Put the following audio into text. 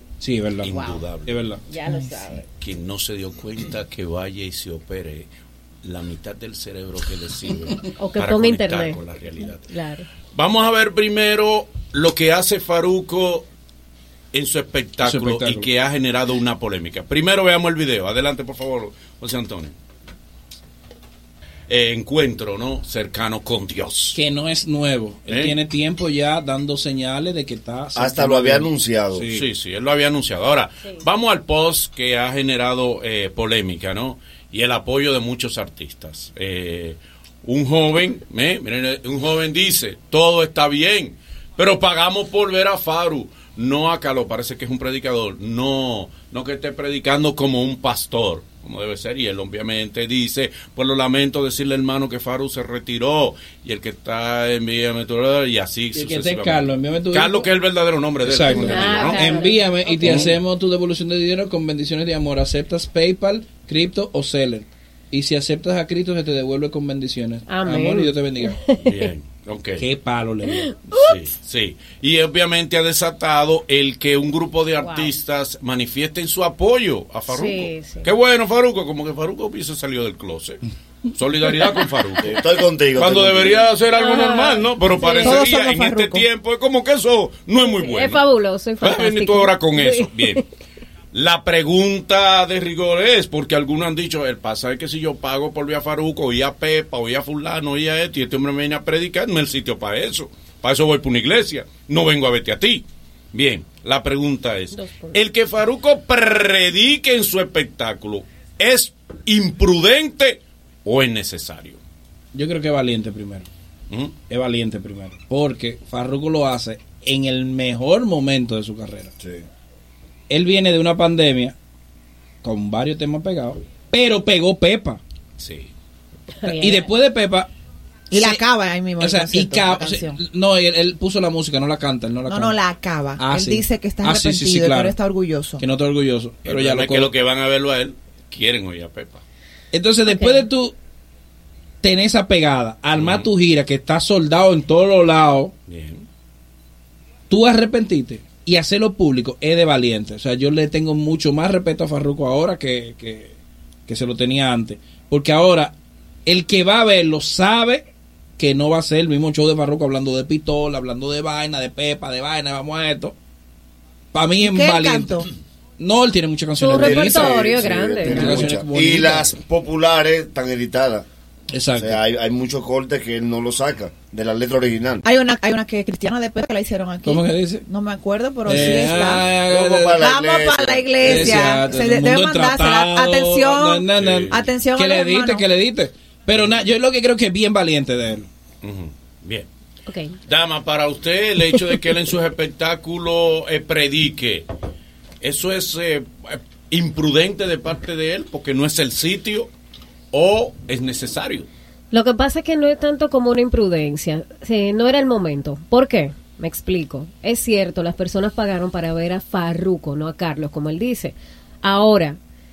Sí, es verdad. Indudable. Es verdad. Ya lo sabes. Quien no se dio cuenta que vaya y se opere la mitad del cerebro que le sirve O que para ponga conectar internet. con la realidad. Claro. Vamos a ver primero lo que hace Faruco en su espectáculo, Su espectáculo. y que ha generado una polémica. Primero veamos el video. Adelante, por favor, José Antonio. Eh, encuentro, ¿no? Cercano con Dios. Que no es nuevo. Él ¿Eh? tiene tiempo ya dando señales de que está. Hasta lo había anunciado. Sí. Sí, sí, él lo había anunciado. Ahora, vamos al post que ha generado eh, polémica, ¿no? Y el apoyo de muchos artistas. Eh, un joven, eh, miren, eh, un joven dice, todo está bien, pero pagamos por ver a Faru, no a Caló, parece que es un predicador, no, no que esté predicando como un pastor. Como debe ser, y él obviamente dice: Pues lo lamento decirle, hermano, que Faru se retiró y el que está en Villa Metropolitana", y así que esté sucesivamente. Carlos, envíame tu- Carlos, que es el verdadero nombre de él, Exacto. tengo entendido, Ah, ¿no? Em, claro. Envíame y te Ok. hacemos tu devolución de dinero con bendiciones de amor. ¿Aceptas PayPal, cripto o Seller? Y si aceptas a Cristo, se te devuelve con bendiciones. Amén. Amor y Dios te bendiga. Bien, ok. Qué palo le dio. Sí, sí. Y obviamente ha desatado el que un grupo de artistas manifiesten su apoyo a Farruko. Sí, sí. Qué bueno, Farruko. Como que Farruko se salió del closet. Solidaridad con Farruko. Estoy contigo. Cuando estoy debería ser algo Ajá. normal, ¿no? Pero Todos parecería somos en este Farruko. tiempo, es como que eso no es muy bueno. Es fabuloso, es Va a venir fantástico. tú ahora con Sí. eso. Bien. La pregunta de rigor es, porque algunos han dicho, el pasar que si yo pago por vía Faruco, o a Pepa, o a fulano, o a esto, y este hombre me viene a predicar, no es el sitio para eso. Para eso voy para una iglesia, no vengo a verte a ti. Bien, la pregunta es, Dos por- el que Faruco predique en su espectáculo, ¿es imprudente o es necesario? Yo creo que es valiente primero. ¿Mm? Es valiente primero. Porque Farruko lo hace en el mejor momento de su carrera. contigo. Él viene de una pandemia con varios temas pegados, pero pegó Pepa. Sí. Bien. Y después de Pepa. Y la se- acaba ahí mismo. o sea, por y cierto, ca- la o sea, canción. no, él, él puso la música, no la canta, él no la no, canta. no, la acaba. Ah, Él sí. dice que está Ah, sí, arrepentido, sí, sí, que claro. no está orgulloso. Que no está orgulloso, Pero pero ya lo que lo co- que van a verlo a él, quieren oír a Pepa. Entonces, después de tú tener esa pegada, armar Ujú. tu gira que está soldado en todos los lados, Bien. tú arrepentirte y hacerlo público es de valiente. O sea, yo le tengo mucho más respeto a Farruko ahora que, que, que se lo tenía antes. Porque ahora, el que va a verlo sabe que no va a ser el mismo show de Farruko hablando de pistola, hablando de vaina, de pepa, de vaina, vamos a esto. Para mí es ¿Qué él valiente. cantó? No, él tiene muchas canciones. Su bonitas. repertorio es grande. tiene Tiene muchas. canciones Y bonitas. las populares tan editadas. O Exacto. sea, hay, hay muchos cortes que él no lo saca de la letra original. Hay una, hay una que es cristiana de Pepa que la hicieron aquí. ¿Cómo que dice? No me acuerdo, pero sí Eh, está. ah, Como eh, para la Vamos iglesia. para la iglesia. Exacto, Se el de- debe mundo mandársela. tratado, Atención. na, na, na. Atención Que a le los diste, hermanos. que le diste. Pero nada, yo lo que creo que es bien valiente de él. Ujú. Bien. Ok. Dama, para usted el hecho de que él en sus espectáculos eh, predique, ¿eso es eh, imprudente de parte de él porque no es el sitio o es necesario? Lo que pasa es que no es tanto como una imprudencia. Sí, no era el momento. ¿Por qué? Me explico. Es cierto, las personas pagaron para ver a Farruco, no a Carlos, como él dice. Ahora,